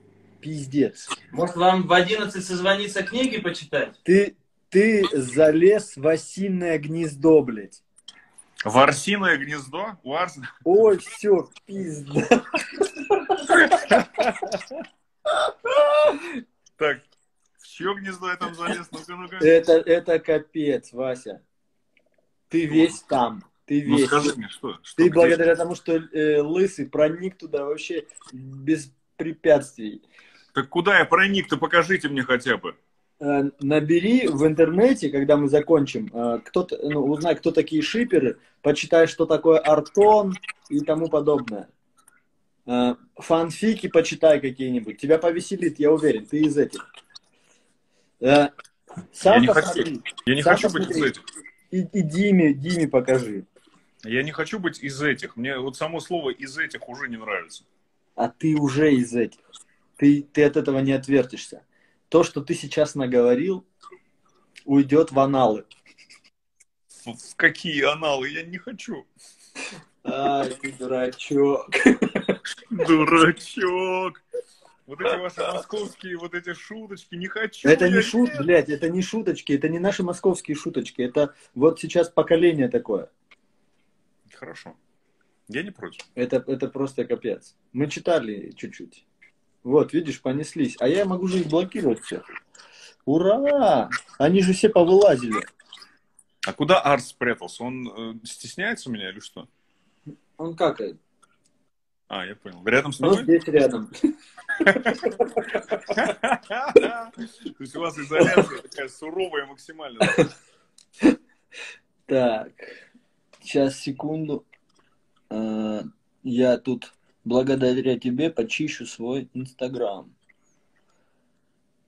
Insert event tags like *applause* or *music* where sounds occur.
Пиздец. Может, вам в 11 созвониться книги почитать? Ты, ты залез в осиное гнездо, блядь. Ворсиное гнездо? У Арса? Ой, все, пизда. Так, в чье гнездо я там залез? Ну-ка, ну-ка. Это, это капец, Вася. Ты весь там. Ты Ну весь. скажи мне, что? что Ты благодаря тому, что э, лысый проник туда вообще без препятствий. Так куда я проник-то? Покажите мне хотя бы. Э, набери в интернете, когда мы закончим, э, кто ну, узнай, кто такие шиперы, почитай, что такое артон и тому подобное. Э, фанфики почитай какие-нибудь. Тебя повеселит, я уверен, ты из этих. Э, сам Я не посмотри. Я не Сам хочу быть из этих. И, и Диме, Диме покажи. Я не хочу быть из этих. Мне вот само слово из этих уже не нравится. А ты уже из этих. Ты, ты от этого не отвертишься. То, что ты сейчас наговорил, уйдет в аналы. В в какие аналы? Я не хочу. Ай, ты дурачок. *laughs* Дурачок. Вот эти ваши московские вот эти шуточки, не хочу. Это я не шут, блядь, это не шуточки, это не наши московские шуточки, это вот сейчас поколение такое. Хорошо. Я не против. Это, это просто капец. Мы читали чуть-чуть. Вот, видишь, понеслись. А я могу же их блокировать всех. Ура! Они же все повылазили. А куда Арс спрятался? Он э, стесняется меня или что? Он какает. А, я понял. Рядом с Ну, тобой? здесь рядом. *laughs* То есть у вас изоляция такая суровая максимально. Так, сейчас, секунду. Э, Я тут благодаря тебе почищу свой Инстаграм.